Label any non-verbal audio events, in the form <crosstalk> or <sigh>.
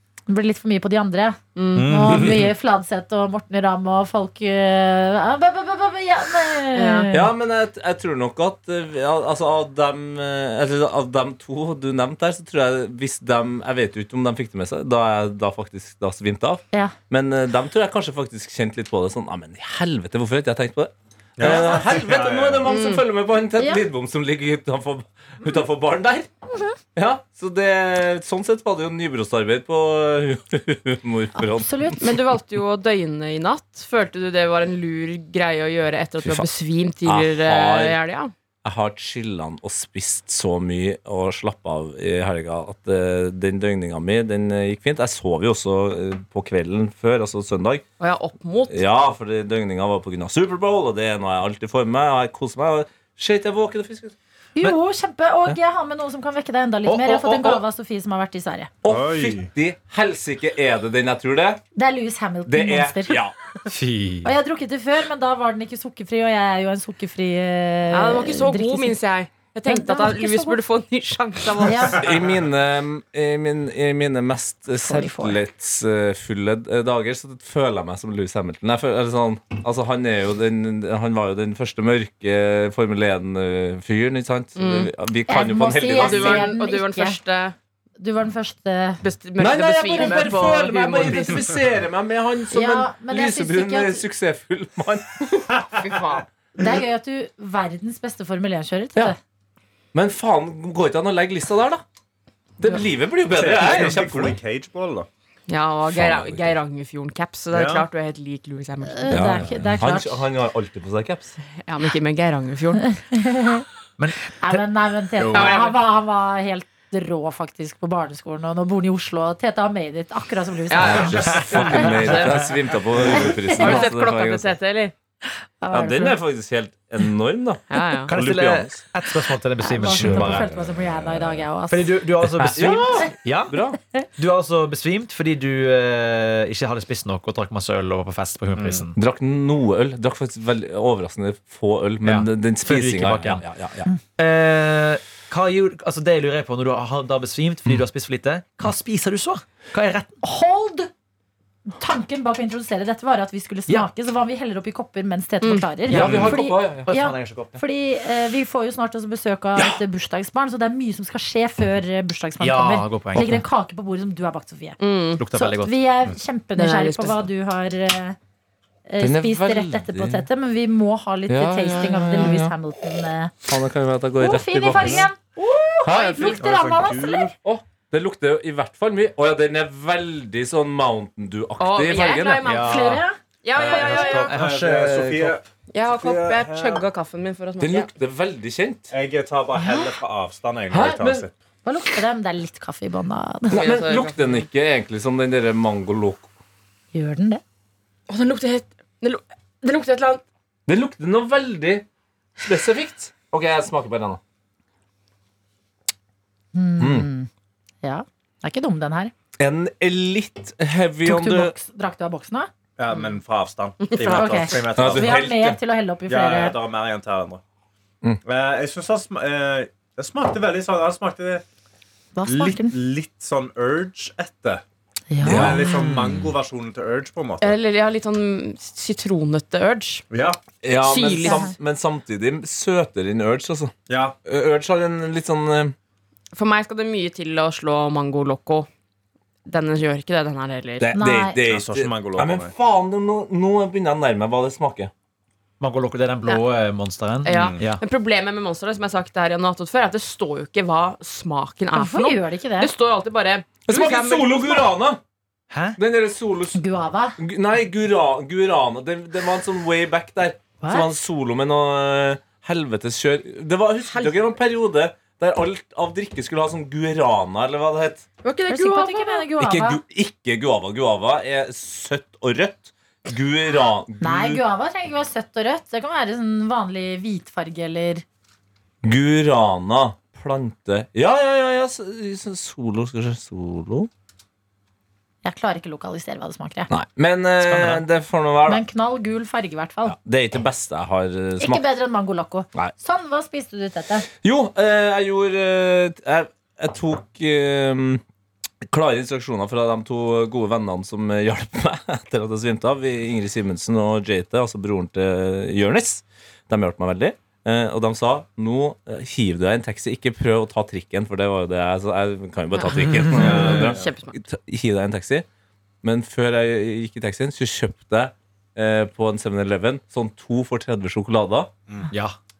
Det ble litt for mye på de andre. Mm. Og mye Fladseth og Morten Ramm og folk eh, ah, ba, ba, ba, ba, ba, ja, nei. Ja, men jeg, jeg tror nok at eh, ja, altså, av, dem, eh, eller, av dem to du nevnte der, så tror jeg hvis dem Jeg vet jo ikke om de fikk det med seg, da jeg da faktisk da svimte av. Ja. Men eh, dem tror jeg kanskje faktisk kjente litt på det. Sånn, Nei, men i helvete, hvorfor har ikke jeg tenkt på det? Ja. Eh, helvete, nå er det mange som følger med på han Tett Ja. Lidbom som ligger utenfor, utenfor baren der. Ja, så det, Sånn sett var det jo nybrottsarbeid på <laughs> humorfronten. Absolutt. Men du valgte jo å døgne i natt. Følte du det var en lur greie å gjøre etter at Fy du har faen. besvimt tidligere Aha. eh, i helga? Jeg har chillan og spist så mye og slappa av i helga at eh, den døgninga mi den eh, gikk fint. Jeg sov jo også eh, på kvelden før, altså søndag. Og jeg er opp mot. Ja, for det- døgninga var pga. Superbowl, og det er noe jeg alltid får med meg. Og jeg koser meg. og Shit, jeg er våken og frisk. Jo, kjempe. Og jeg har med noe som kan vekke deg enda litt Å, mer. Jeg har fått å, en å, gave av Sofie som har vært i Sverige. Å, Oi. fytti helsike, er det den jeg tror det? Det er Louis Det er Hamilton-monster. Ja. Fy. <laughs> Og jeg har drukket det før, men da var den ikke sukkerfri, og jeg er jo en sukkerfri eh, Ja, den var ikke så god, drikkes- minnes jeg. Jeg Den- den tenkte var at ikke så Louis god. burde få en ny sjanse av oss. Ja. I mine, i min, i mine mest vi får. selvtillitsfulle dager så føler jeg meg som Louis Hamilton. Jeg føler, eller sånn, altså, han, er jo den, han var jo den første mørke Formel 1-fyren, ikke sant? Vi, vi kan Mm. Jeg jo må på en heldig si Og dag du var, ser den og du var den ikke. første Du var den første best, Nei, mørkeste nei, jeg bare, besvime bare på føler meg, jeg bare humorprisen. identifiserer meg med han som Ja, men en jeg synes lysebrun, ikke at- suksessfull mann. Fy faen. Det er gøy at du verdens beste Formel 1-kjører. Ja. Men faen, går ikke an å legge lista der, da? Det, livet blir jo bedre. Jeg er kjempeflink. cageball, da. Ja, og Geir- Faen. Geirangerfjorden-caps. Så det er Ja. klart du er helt lik Louis Hamilton. Eh, Det, er, ikke- det er klart. Han, han har alltid på seg caps. Ja, men ikke med Geirangerfjorden. Nei, men, nei, men Tete, Jo. han, var, han var helt rå, faktisk, på barneskolen, og nå bor han i Oslo. Og Tete har made it, akkurat som Louis Ja, ja. Hamilton. Fucking made it. Jeg svimte på altså, juleprisen. Har du sett klokka til Tete, eller? Hva Ja, var det den for- er faktisk helt enorm, da. Ja, ja. Kan jeg stille Olympianos. ett spørsmål til Jeg den var besvimelsen? sånn at jeg Bare. følte meg som Rihanna i dag, jeg òg. Fordi du, du har altså Ja, besvimt Ja, bra. du har altså besvimt fordi du eh, ikke hadde spist nok og drakk masse øl og var på fest på Humorprisen. Drakk noe øl. Drakk faktisk veldig overraskende få øl, men Ja. den- den Før du gikk i spisinga bakken. ja, ja, ja. Eh, hva gjorde, altså det lurer jeg på når du har da besvimt fordi du har spist for lite. Hva spiser du så? Hva er retten? Hold! Tanken bak å introdusere dette var at vi skulle smake, så hva om vi heller oppi kopper mens Tete forklarer? Mm. Ja, vi har fordi kopper, ja, ja. Å, Ja. faen, jeg er så kopp, ja. fordi eh, vi får jo snart også besøk av et bursdagsbarn, så det er mye som skal skje før eh, bursdagsbarn Ja, kommer. godt poeng. Det ligger en kake på bordet som du har bakt, Sofie. Mm. Lukter Så veldig godt. vi er Den er kjempenysgjerrige litt på hva du har eh, eh, Den er spist rett veldig- etterpå, Tete, men vi må ha litt Ja, ja, tasting av ja, the ja, Louis ja. Hamilton. eh. Faen, det kan jo være at jeg går Å, rett i fin i bakken. fargen! Oh, Hæ, jeg fikk- lukter ananas, eller? Å, det lukter jo i hvert fall mye. Å ja, den er veldig sånn Å, Mountain Dew-aktig jeg er i fargen. glad i ja. Mountain Ja. Flere? Ja, ja, ja, ja, ja. Jeg har ikke eh, Sofie, Jeg har kopp, jeg Ja. chugga kaffen min for å Den smake. lukter veldig kjent. jeg tar bare heller fra avstand. Jeg, når Hæ? jeg tar Men- en sipp. Hva lukter det? Men Det er litt kaffe i bånn. da. Nei, men Lukter den ikke egentlig som den derre mango loco? Gjør den det? Å, den lukter helt Den, lu- den lukter et eller annet Den lukter noe veldig spesifikt. Ok, jeg smaker på den nå. Ja. Det er ikke dum, den her. En litt heavy Tok on du the boks, drakk du av boksen òg? Ja, men fra <laughs> avstand. Tre Fra- meter. ok. Tre meter Ja, du- Vi avstand. har Altså, Helt, mer ja. til å helle oppi Ja, flere. ja, det er mer igjen til hverandre. Mm. Eh, Jeg syns han sm eh, det smakte veldig sånn Han smakte det Hva smaker litt, den? litt sånn Urge etter. Ja. Ja. Litt sånn mangoversjonen til Urge, på en måte. Eller jeg har litt sånn sitronete urge. Ja. Ja, men, Syrlig. sam, men samtidig søtere enn Urge, altså. ja. Urge har en litt sånn eh, For meg skal det mye til å slå mango loco. Denne gjør ikke det, den her heller. Det, det, Nei. det, Jeg så ikke mango loco, Nei, men nei. faen, det- nå, nå begynner jeg å nærme meg hva det smaker. Mango loco, det er den blå eh, monsteren? Ja. Mm, ja. Men problemet med Monster, som jeg har sagt her i Natot før, er at det står jo ikke hva smaken er Hvorfor for noe. gjør det ikke det? Det står jo alltid bare Det smaker Solo Gurana! Hæ? Den derre solo Guava. Gu- Nei, Gura, Gurana. Det, det var en sånn way back der. Hva? Som var en solo med noe eh, helvetes kjør. Det var, husker dere det var en periode der alt av drikke skulle ha sånn Gurana, eller hva det het? Var ikke Er du det sikker på at du guava? ikke mener guava? Ikke, gu, ikke Guava. Guava er søtt og rødt. Gura... Gu, Nei, guava trenger ikke være søtt og rødt. Det kan være sånn vanlig hvitfarge eller Gurana. Plante Ja, ja, ja. ja s- s- solo, skal vi se. Solo? Jeg klarer ikke å lokalisere hva det smaker. Jeg. Nei. Men eh, Spennende. det får nå være, Men knall gul farge, i hvert fall. da. Det er ikke det beste jeg har eh, Ikke smakt. bedre enn mango loco. Nei. Sånn, hva spiste du til dette? Jo, eh, jeg gjorde eh, jeg, jeg tok eh, klare instruksjoner fra de to gode vennene som eh, hjalp meg <laughs> etter at jeg svimte av. Ingrid Simensen og JT, altså broren til Jonis. De hjalp meg veldig. Eh, og de sa nå eh, hiv du deg i en taxi, ikke prøv å ta trikken, for det var jo det jeg sa. Jeg kan jo bare ta trikken. <laughs> Kjempesmart. Ta- Hiv deg i en taxi. Men før jeg gikk i taxien, så kjøpte jeg eh, på en 7-Eleven sånn to for 30 sjokolader. Ja.